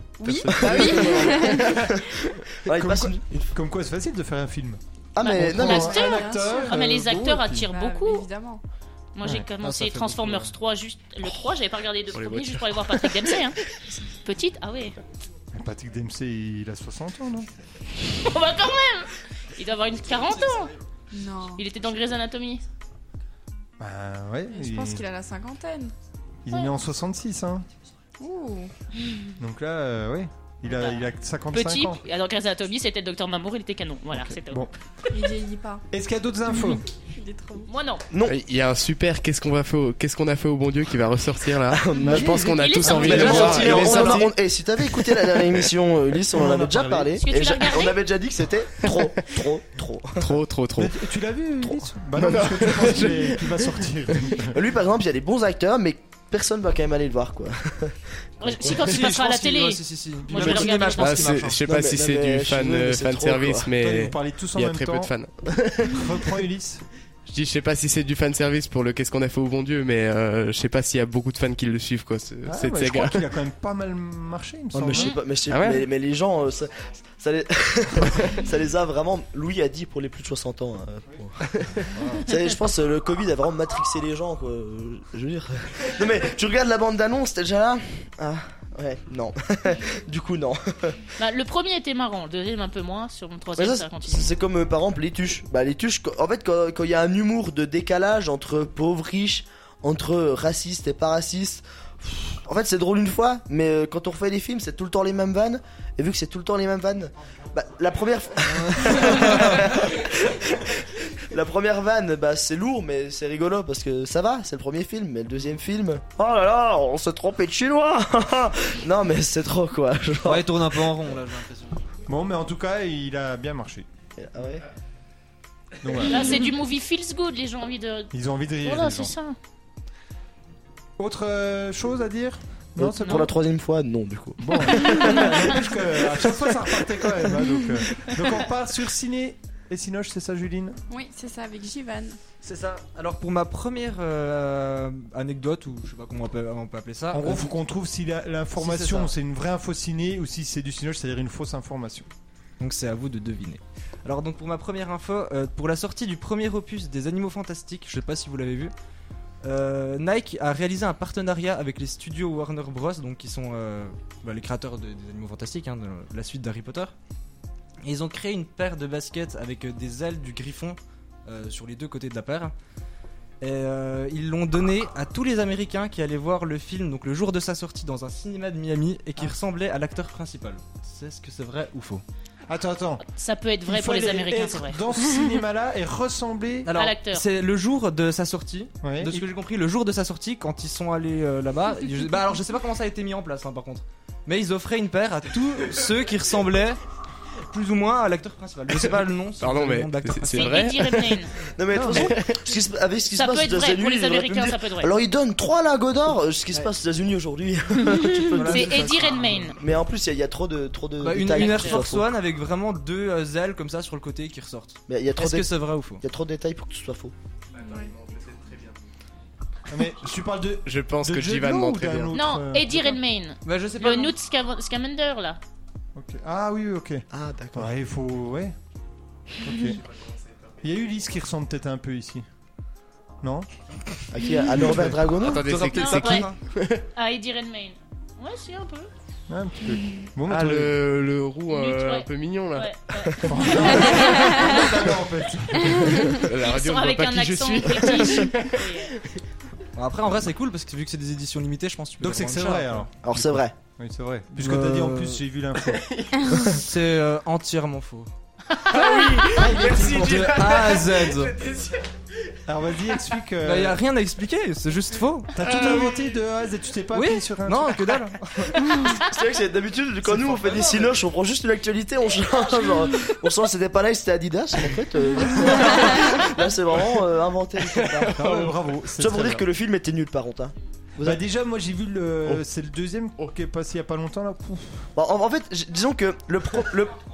oui. Bah Ah Ouais, il Comme passe quoi- une- Comme quoi, c'est facile de faire un film. Ah mais Bah, non mais on acteur, un Ah, mais les bon, acteurs et puis- attirent euh, Bah, beaucoup. Évidemment. Moi, Ouais. j'ai Ah, ça commencé fait Transformers beaucoup, 3, juste le 3, j'avais pas regardé les deux Pour les premiers, juste pour aller voir Patrick Dempsey. Hein. Petite, ah ouais. Patrick Dempsey, il a 60 ans, non Bon, bah quand même Il doit avoir une 40 ans Non. Il était dans Grey's Anatomy. Bah ouais, Mais Je il, pense qu'il a la cinquantaine. il est né en 66, hein. Ouh. Donc là, euh, ouais, il a, il a 55 Petit, ans. alors Grey's Anatomy, c'était le docteur Mamour, il était canon. Voilà, c'était Bon, Il vieillit pas. est-ce qu'il y a d'autres infos Il est trop beau. Moi non. Il y a un super qu'est-ce qu'on va faire au- qu'est-ce qu'on a fait au bon Dieu qui va ressortir là. Je pense qu'on a Il est tous sorti. envie Mais de il le est voir. sorti, Il on est en a- sorti. on- eh, si t'avais écouté la dernière émission, euh, Ulysse, on, en avait déjà parlé. Est-ce que tu Et l'as j'a- regardé on avait déjà dit que c'était trop, trop, trop. Trop trop trop. Mais tu- Tu l'as vu, Ulysse Bah non, parce que tu penses qu'il est- qu'il va sortir. Lui, par exemple, il y a des bons acteurs, mais personne va quand même aller le voir, quoi. Moi, je- Si quand Si, il je passera à la pense qu'il- télé. ouais, si, si, si. Puis Moi, je même vais au le cinéma, regarder, je je pense Ah, qu'il c'est- marche, je hein. sais Non, pas mais- si non, c'est mais du je suis fan désolé, euh, mais c'est fan trop, service quoi. Putain, Vous mais parlez tous en il y a même très peu temps. de fans. Reprends Ulysse. Je dis je sais pas si c'est du fan service pour le qu'est-ce qu'on a fait au bon Dieu mais euh, je sais pas s'il y a beaucoup de fans qui le suivent quoi ce- Ah, cette ouais, je saga. crois qu'il a quand même pas mal marché, il me Ouais, semble. Oh, mais je sais pas, mais, je sais- Ah ouais mais, mais les gens, euh, ça, ça les... ça les a vraiment. Louis a dit pour les plus de 60 ans. hein, pour- Vous savez, je pense euh, le Covid a vraiment matrixé les gens, quoi. Euh, Je veux dire. Non, mais tu regardes la bande d'annonce, t'es déjà là Ah, ouais, non. du coup, non. Bah, le premier était marrant, le deuxième un peu moins, sur mon Mais troisième ça, ça c'est continue. c'est comme euh, par exemple les tuches. Bah les tuches, qu- en fait, quand quand il y a un euh, humour de décalage entre pauvres riches, entre racistes et pas racistes, pff, En fait, c'est drôle une fois, mais euh, quand on refait des films, c'est tout le temps les mêmes vannes. Et vu que c'est tout le temps les mêmes vannes, bah, la première. fois- la première vanne, bah, c'est lourd, mais c'est rigolo parce que ça va, c'est le premier film. Mais le deuxième film, oh là là, on s'est trompé de chinois Non, Ah, mais c'est trop quoi. Genre... il tourne un peu en rond là, j'ai l'impression. Bon, mais en tout cas, il a bien marché. Ah ouais Donc, voilà. Là, c'est du movie feels good, les gens ont envie de. Ils ont envie de rire. Voilà, les c'est gens. ça. Autre euh, chose à dire Euh, c'est pour la troisième fois, non, du coup. Bon, N'empêche que euh, à chaque fois ça repartait quand même. hein, donc, euh, donc on part sur ciné et Sinoche, c'est ça, Juline Oui, c'est ça, avec Jivan. C'est ça. Alors pour ma première euh, anecdote ou je sais pas comment on peut, on peut appeler ça. En gros, euh, faut qu'on trouve si la- l'information ça. c'est une vraie info ciné ou si c'est du Sinoche, c'est-à-dire une fausse information. Donc c'est à vous de deviner. Alors donc pour ma première info, euh, pour la sortie du premier opus des Animaux Fantastiques, je sais pas si vous l'avez vu, euh, Nike a réalisé un partenariat avec les studios Warner Bros, donc qui sont euh, bah, les créateurs de- des Animaux Fantastiques, hein, de la suite d'Harry Potter. Et ils ont créé une paire de baskets avec euh, des ailes du Griffon euh, sur les deux côtés de la paire. Et euh, ils l'ont donné à tous les Américains qui allaient voir le film donc le jour de sa sortie dans un cinéma de Miami et Ah. qui ressemblait à l'acteur principal. C'est ce que c'est vrai ou faux Attends, attends. Ça peut être vrai Il pour les fallait Américains, être c'est vrai. Dans ce cinéma-là et ressembler. Alors, à l'acteur. c'est le jour de sa sortie. Ouais. De ce que j'ai compris, le jour de sa sortie, quand ils sont allés euh, là-bas. je- bah, alors, je sais pas comment ça a été mis en place, hein, par contre. Mais ils offraient une paire à tous ceux qui ressemblaient plus ou moins à l'acteur principal. Je sais pas le nom. si Pardon, vous mais avez le nom de l'acteur c'est- principal. C'est vrai Eddie Redmayne. Non, mais de toute façon, ce qui se- avec ce qui Ça se passe peut aux être vrai États-Unis, pour les ils auraient pu me Américains, dire, ça peut être vrai. Alors ils donnent 3 là Godard, euh, ce qui se Ouais. passe aux États-Unis aujourd'hui. Tu peux te Voilà. C'est dire, Eddie Redmayne. Mais en plus, il y, a- il y a trop de trop de Bah, une, détails. une Air pour que ce soit Force faux. One avec vraiment deux euh, ailes comme ça sur le côté qui ressortent. Mais il y a trop Est-ce de que c'est vrai ou faux il y a trop de détails pour que ce soit faux. Non, Ah, Mais tu parles de. Je pense de que Jude Jivan Law ment ou très d'un bien. autre, euh, Non, Eddie acteur Redmayne. Bah, je sais pas. Le Newt Scav- Scamander, là. Ok. Ah oui, oui, ok. Ah d'accord. Ouais, il faut. Ouais. Ok. Il y a Ulysse qui ressemble peut-être un peu ici. Non À qui À Norbert Dragono Attendez, T'auras c'est peut-être c'est pas qui vrai. Ah, Eddie Redmayne. Ouais, si, un peu. Ouais, un petit peu. Bon, mais Ah, toi, le, le roux euh, Lutte, ouais. un peu mignon là. Ouais. en fait. La Ils radio sont ne voit avec pas un qui je accent suis. british. Et, euh, Bon, après, en vrai, c'est cool parce que vu que c'est des éditions limitées, je pense que tu peux Donc les c'est que c'est revendre vrai cher, alors. Alors c'est vrai. Oui, c'est vrai. Puisque t'as dit en Euh, plus, j'ai vu l'info. quoi. C'est euh, entièrement faux. Ah Ah, Merci De A Ah, à Z. Alors vas-y, explique. euh, Bah, y a rien à expliquer, c'est juste faux. T'as tout Euh. inventé de A à Z, tu t'es pas Oui. appuyé sur un. Non, que dalle. C'est vrai que c'est d'habitude quand nous on fait des sinoches, on prend juste une actualité, on change. genre, on sent que c'était pas Nike, c'était Adidas. mais En fait, euh, là c'est vraiment euh, inventé. truc. Non, mais Ah bravo. c'est Ça pour très dire que bien. le film était nul par contre. hein. Vous Bah avez- déjà, moi j'ai vu le. Oh. C'est le deuxième qui est passé il y a pas longtemps là. Pouf. Bon, en, en fait, j- disons que le, pro- le